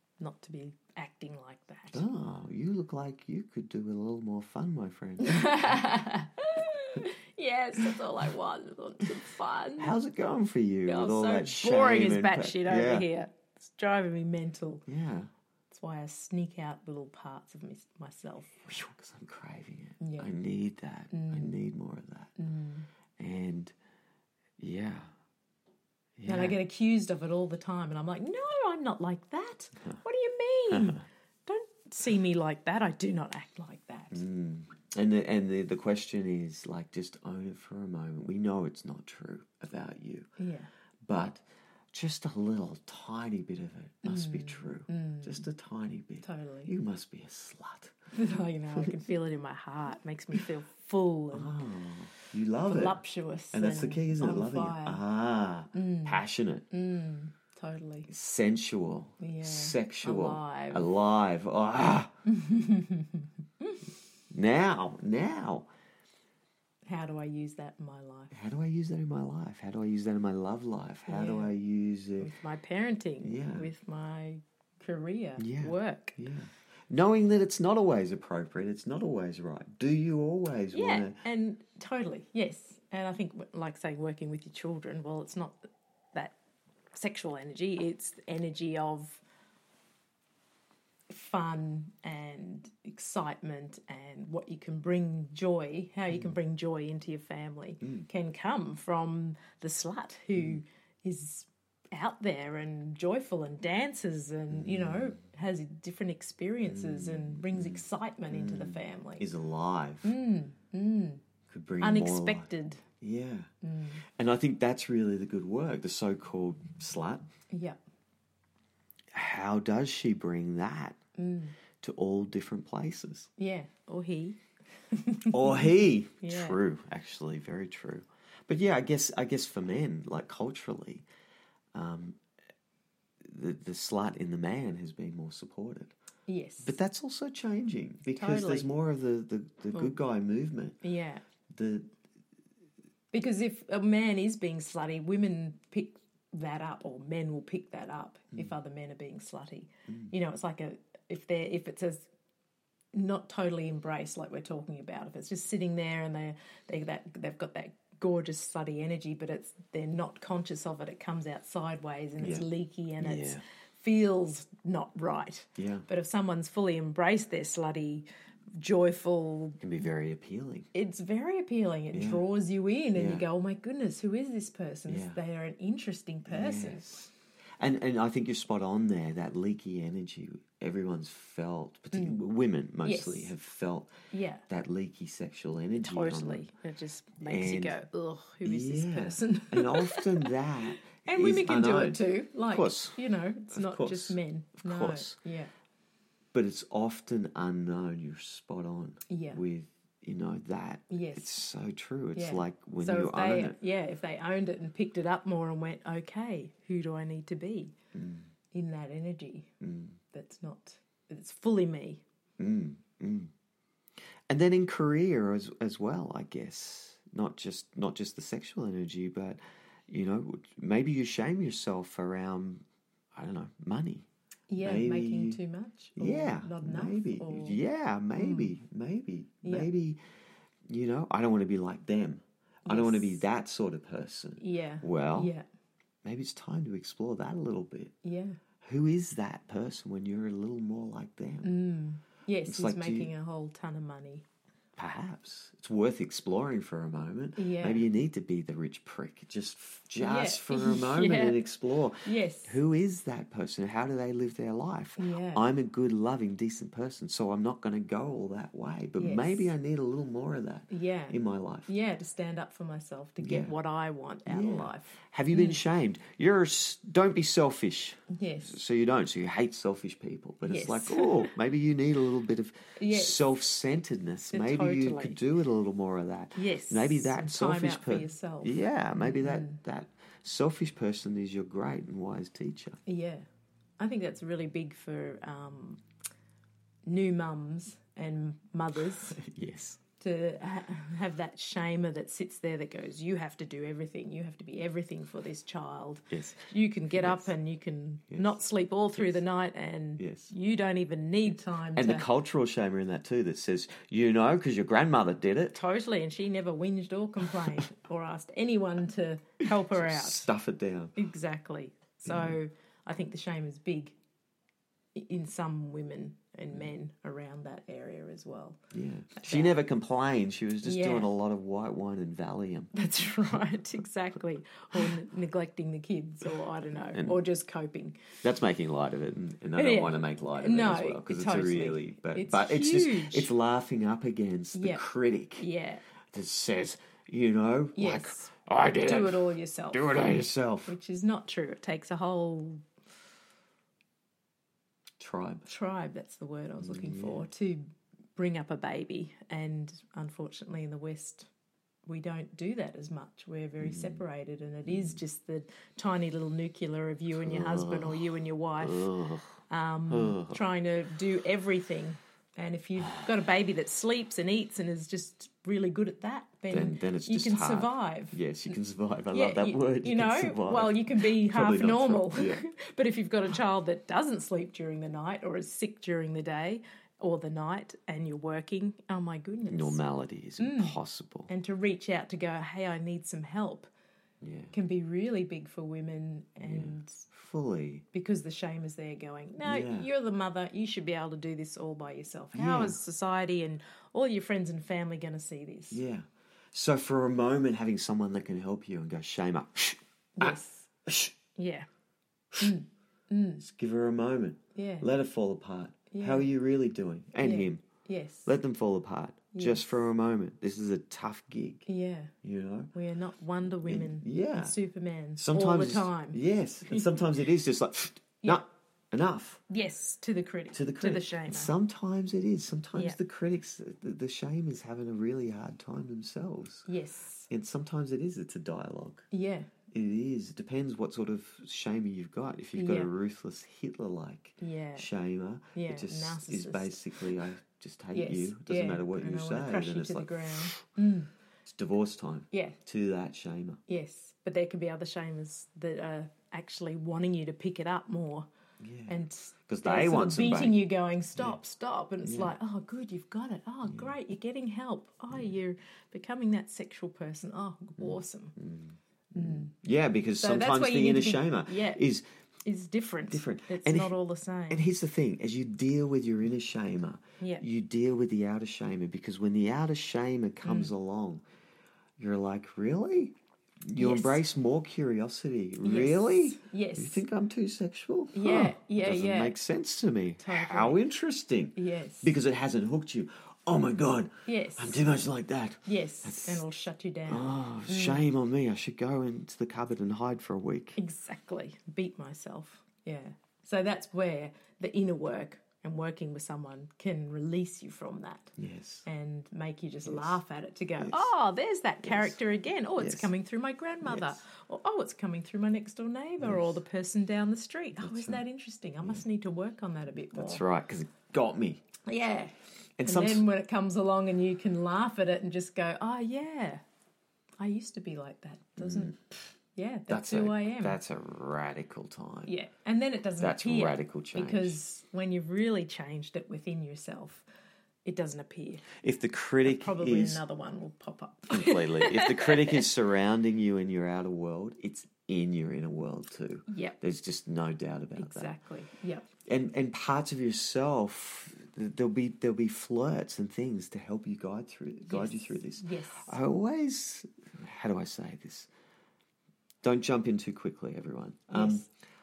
not to be acting like that. Oh, you look like you could do with a little more fun, my friend. yes, that's all I want. I want some fun. How's it going for you? Oh, with all that so boring shame as and pa- batshit over yeah. here. It's driving me mental. Yeah. That's why I sneak out little parts of me, myself. because I'm craving it. Yeah. I need that. I need more of that. And yeah, yeah, And I get accused of it all the time. And I'm like, no, I'm not like that. What do you mean? Don't see me like that. I do not act like that. Mm. and the, and the the question is like, just own it for a moment. We know it's not true about you, Yeah. but just a little tiny bit of it must be true. Just a tiny bit. Totally. You must be a slut. Oh, you know, I can feel it in my heart. makes me feel full and You love it. voluptuous. Ah. And that's the key, isn't it? on Loving fire. it. Ah, passionate. Totally. sensual, Yeah, sexual, alive. alive. Ah. now, now, How do I use that in my life? how do I use that in my life? How do I use that in my love life? How do Yeah. I use it? With my parenting, Yeah. with my career, Yeah. work. Yeah, knowing that it's not always appropriate, it's not always right. Do you always Yeah, want to? and totally, yes. And I think, like saying working with your children, well, it's not that sexual energy, it's the energy of fun and excitement and what you can bring joy, how you Mm. can bring joy into your family can come from the slut who is Mm. out there and joyful and dances Mm. and, you know, has different experiences and brings excitement into the family Mm. Is alive. Mm, Could bring more life. unexpected. Yeah, Mm. and I think that's really the good work. The so-called slut. Yeah, How does she bring that Mm. to all different places? yeah. Or he. or he. Mm. Yeah. True, actually, very true. But yeah, I guess I guess for men, like culturally, um, the the slut in the man has been more supported. Yes. But that's also changing because Totally. Mm. there's more of the the, the good guy movement. yeah. The Because if a man is being slutty, women pick that up, or men will pick that up Hmm. if other men are being slutty. You know, it's like a if they're if it's a not totally embraced, like we're talking about. If it's just sitting there and they they that they've got that gorgeous slutty energy, but it's they're not conscious of it. It comes out sideways and it's Yeah. leaky and it's Yeah. feels not right. Yeah. But if someone's fully embraced their slutty, joyful can be very appealing. it's very appealing. It draws you in, and you Yeah. go, "Oh my goodness, who is this person? Yeah. They are an interesting person." And and I think you're spot on there. That leaky energy everyone's felt, particularly women mostly Mm. Yes. have felt Yeah, that leaky sexual energy. on them. totally. It just makes you And- go, "Ugh, who is this Yeah. person?" and often that and is women can do unowned. it too. Like, course. you know, it's not course. just men. Of no. course. Yeah. but it's often unknown. You're spot on Yeah. with you know that. Yes. it's so true. It's Yeah. like when so you if own they, it. yeah, if they owned it and picked it up more and went, "Okay, who do I need to be Mm. in that energy?" That's not. It's fully me. Mm, and then in career as as well i guess not just not just the sexual energy but you know maybe you shame yourself around i don't know money Yeah, Maybe- making too much. Or yeah Not enough. maybe or- Hmm. yeah maybe maybe Yeah. maybe you know i don't want to be like them i don't want to be Yes. that sort of person Yeah. well Yeah. maybe it's time to explore that a little bit Yeah. who is that person when you're a little more like them Mm. Yes, he's like, do you- making a whole ton of money. perhaps it's worth exploring for a moment. Yeah. Maybe you need to be the rich prick just just Yeah. for a moment Yeah. and explore. Yes. Who is that person? How do they live their life? Yeah. I'm a good, loving, decent person, so I'm not going to go all that way. But Yes. maybe I need a little more of that Yeah. in my life. Yeah, to stand up for myself, to get Yeah. what I want out of life. Have you been shamed? You're s- don't be selfish. Yes. So you don't. So you hate selfish people. But it's Yes. like, oh, maybe you need a little bit of Yes. self-centeredness. Maybe you Totally. could do it a little more of that. Yes, Maybe that some time selfish out for yourself. Mm. Yeah. Maybe that that selfish person is your great and wise teacher. Yeah. I think that's really big for um, new mums and mothers Yes. to ha- have that shamer that sits there that goes, You have to do everything. You have to be everything for this child. Yes. You can get up and you can not sleep all through the night, and Yes. you don't even need time And to. the cultural shamer in that too that says, you know, because your grandmother did it, totally, and she never whinged or complained or asked anyone to help her out. stuff it down. Exactly. So I think the shame is big i- in some women and men around that area as well. Yeah. She never complained. She was just Yeah. doing a lot of white wine and Valium. That's right, exactly. Or n- neglecting the kids, or I don't know, or just coping. That's making light of it, and, and I don't Yeah. want to make light of No, it as well because it's a totally. really, but It's but it's huge. just it's laughing up against the Yeah. critic Yeah. that says, you know, Yes. like I did Do it, it all yourself, do it on yourself. which is not true. It takes a whole Tribe. tribe, that's the word I was looking for, Mm. to bring up a baby. And unfortunately, in the West, we don't do that as much. We're very Mm. separated, and it is just the tiny little nuclear of you and your husband or you and your wife um, trying to do everything. And if you've got a baby that sleeps and eats and is just really good at that, then, Then- then it's you just can hard. survive. Yes, you can survive. I Yeah, love that you, word. You, can know, survive. well, you can be half Probably not normal. from- yeah. but if you've got a child that doesn't sleep during the night or is sick during the day or the night and you're working, oh my goodness. normality is Mm. impossible. And to reach out to go, hey, I need some help Yeah, can be really big for women. And fully. because the shame is there going, no, Yeah. you're the mother. You should be able to do this all by yourself. How is Yeah. society and all your friends and family going to see this? Yeah. So for a moment, having someone that can help you and go shame up, Yes. Ah. yeah. just give her a moment. Yeah. Let her fall apart. How are you really doing? And him. Yes. Let them fall apart just for a moment. This is a tough gig, yeah. you know? We are not Wonder Women. Yeah. Superman Ah. Sometimes all the it's- time. Yes. And sometimes it is just like, no, enough Yes, to the critic, to the critic. shamer. Sometimes it is. Sometimes Yeah. the critics, the, the shame is having a really hard time themselves. yes, And sometimes it is. It's a dialogue. yeah, It is. It depends what sort of shamer you've got. If you've got Yeah. a ruthless Hitler like yeah, shamer, Yeah, it just is narcissist. basically, I just hate yes. you. It doesn't yeah. matter what and you I say. wanna Crush then you it's to like, the ground. it's divorce time Yeah, to that shamer. yes, but there could be other shamers that are actually wanting you to pick it up more. Yeah. And 'Cause they're they sort want of some beating bang. you, going stop, stop, and it's like, oh, good, you've got it. Oh, great, you're getting help. Oh, you're becoming that sexual person. Oh, Mm. awesome. Yeah, because So that's sometimes where you the inner need to be- shamer yeah. is. It's different. Different. It's And if- not all the same. And here's the thing: as you deal with your inner shamer, Yeah. you deal with the outer shamer because when the outer shamer comes Mm. along, you're like, really? You Yes. embrace more curiosity. Really? Yes. You think I'm too sexual? Huh, Yeah, yeah, Doesn't yeah. make sense to me. How interesting. Yes. Because it hasn't hooked you. Oh my god. Yes. I'm too much like that. Yes, and it'll shut you down. Oh, Mm. shame on me. I should go into the cupboard and hide for a week. Exactly. Beat myself. Yeah. So that's where the inner work and working with someone can release you from that Yes. and make you just laugh at it to go, oh, there's that character again. Oh, it's Yes. coming through my grandmother. Or, oh, it's coming through my next door neighbour or the person down the street. Oh, isn't that interesting? I must need to work on that a bit more. That's right, because it got me. Yeah. And, And some, then when it comes along and you can laugh at it and just go, oh, yeah, I used to be like that. Doesn't, yeah, that's, a, who I am. Mm. That's a radical time. yeah. And then it doesn't That's appear. radical change. Because when you've really changed it within yourself, it doesn't appear. If the critic Probably is another one will pop up. completely, if the critic is surrounding you in your outer world, it's in your inner world too. Yep. There's just no doubt about that. exactly. Yep. and and parts of yourself th- there'll be there'll be flirts and things to help you guide through guide you Yes, through this Uh, yes. i always how do i say this don't jump in too quickly everyone um Yes.